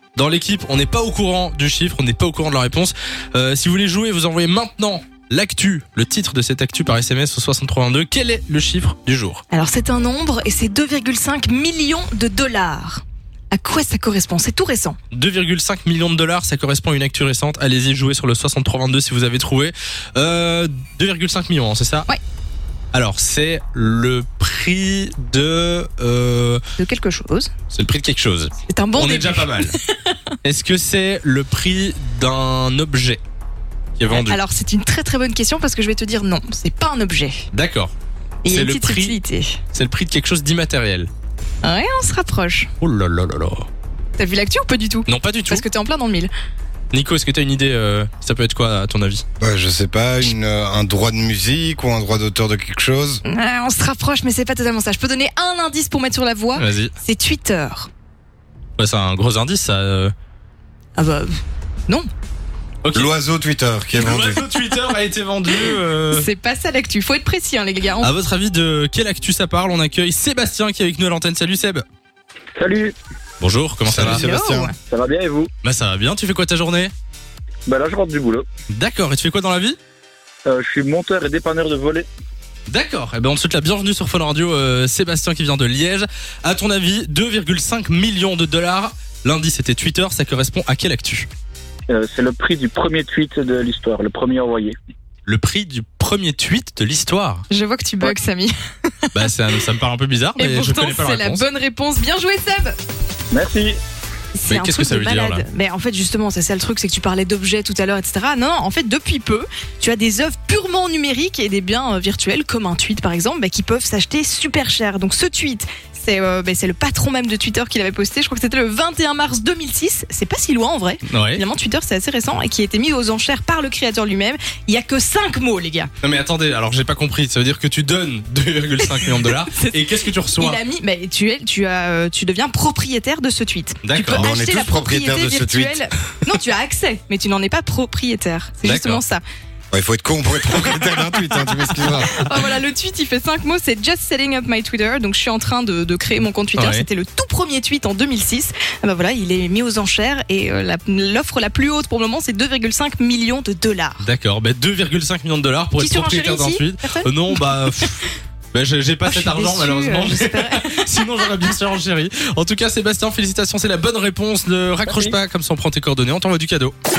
Dans l'équipe, on n'est pas au courant du chiffre, on n'est pas au courant de la réponse. Euh, si vous voulez jouer, vous envoyez maintenant l'actu, le titre de cette actu par SMS au 6322. Quel est le chiffre du jour Alors, c'est un nombre et c'est 2,5 millions de dollars. À quoi ça correspond C'est tout récent. 2,5 millions de dollars, ça correspond à une actu récente. Allez-y, jouez sur le 6322 si vous avez trouvé. Euh, 2,5 millions, hein, c'est ça Ouais. Alors, c'est le prix de... euh, De quelque chose. c'est le prix de quelque chose. C'est un bon on est début. déjà pas mal. Est-ce que c'est le prix d'un objet qui est vendu Alors, c'est une très très bonne question parce que je vais te dire non, c'est pas un objet. D'accord. Et il y C'est a une le petite prix. subtilité. C'est le prix de quelque chose d'immatériel. Ouais, on se rapproche. Oh là là là là. T'as vu l'actu ou pas du tout Non, pas du tout. Parce que t'es en plein dans le mille. Nico, est-ce que t'as une idée euh, Ça peut être quoi, à ton avis Bah, je sais pas, une, euh, un droit de musique ou un droit d'auteur de quelque chose. Ouais, on se rapproche, mais c'est pas totalement ça. Je peux donner un indice pour mettre sur la voie. Vas-y. C'est Twitter. Ouais, c'est un gros indice, ça. euh. Ah bah non, Ok. L'oiseau Twitter qui est vendu. L'oiseau Twitter a été vendu. euh. c'est pas ça l'actu. Faut être précis, hein, les gars. On- À votre avis, de quelle actu ça parle On accueille Sébastien qui est avec nous à l'antenne. Salut Seb. Salut, Bonjour, comment ça Salut, Ah, va Seb. Sébastien. Hello. ça va bien et vous Bah ça va bien, tu fais quoi ta journée Bah là je rentre du boulot. D'accord, et tu fais quoi dans la vie Euh, je suis monteur et dépanneur de volet. D'accord, et ben on te souhaite la bienvenue sur Fun Radio, euh, Sébastien qui vient de Liège. À ton avis, 2,5 millions de dollars. Lundi c'était Twitter, ça correspond à quelle actu Euh, c'est le prix du premier tweet de l'histoire, le premier envoyé. Le prix du premier tweet de l'histoire. Je vois que tu bugs, Samy. Bah ça, ça me paraît un peu bizarre, mais Et je pourtant, connais pas c'est la la réponse. bonne réponse. Bien joué, Seb. Merci. C'est Mais un qu'est-ce truc que ça de veut dire, malade. Mais en fait, justement, c'est ça le truc, c'est que tu parlais d'objets tout à l'heure, etc. Non, en fait, depuis peu, tu as des œuvres purement numériques et des biens euh, virtuels, comme un tweet par exemple, bah, qui peuvent s'acheter super cher. Donc ce tweet, c'est euh, bah, c'est le patron même de Twitter qui l'avait posté. Je crois que c'était le 21 mars 2006. C'est pas si loin en vrai. Ouais. Finalement, Twitter, c'est assez récent et qui a été mis aux enchères par le créateur lui-même. Il y a que 5 mots, les gars. Non mais attendez, alors j'ai pas compris, ça veut dire que tu donnes 2,5 millions de dollars C'est- et qu'est-ce que tu reçois Il a mis, mais tu es, tu as, euh, tu deviens propriétaire de ce tweet. Tu peux D'accord. Mais on est acheter tous la propriété propriétaires de ce tweet. virtuelle. non, tu as accès, mais tu n'en es pas propriétaire. C'est D'accord. justement ça. Ouais, il faut être con pour être propriétaire d'un tweet, hein, tu m'excuseras. Oh, voilà, le tweet, il fait 5 mots, c'est Just Setting Up My Twitter. Donc, je suis en train de, de créer mon compte Twitter. Ouais. C'était le tout premier tweet en 2006. Ah bah voilà, il est mis aux enchères et euh, la- l'offre la, plus haute pour le moment, c'est 2,5 millions de dollars. D'accord, bah 2,5 millions de dollars pour Qui être propriétaire surenchérit d'un ici tweet. Personne Euh, non, bah... pff, bah, j'ai j'ai pas Oh, je cet suis argent déçue, malheureusement. euh, j'espérais. Sinon, j'aurais bien sûr chéri. En tout cas, Sébastien, félicitations, c'est la bonne réponse. Ne raccroche Merci. pas, comme ça on prend tes coordonnées, on t'envoie du cadeau.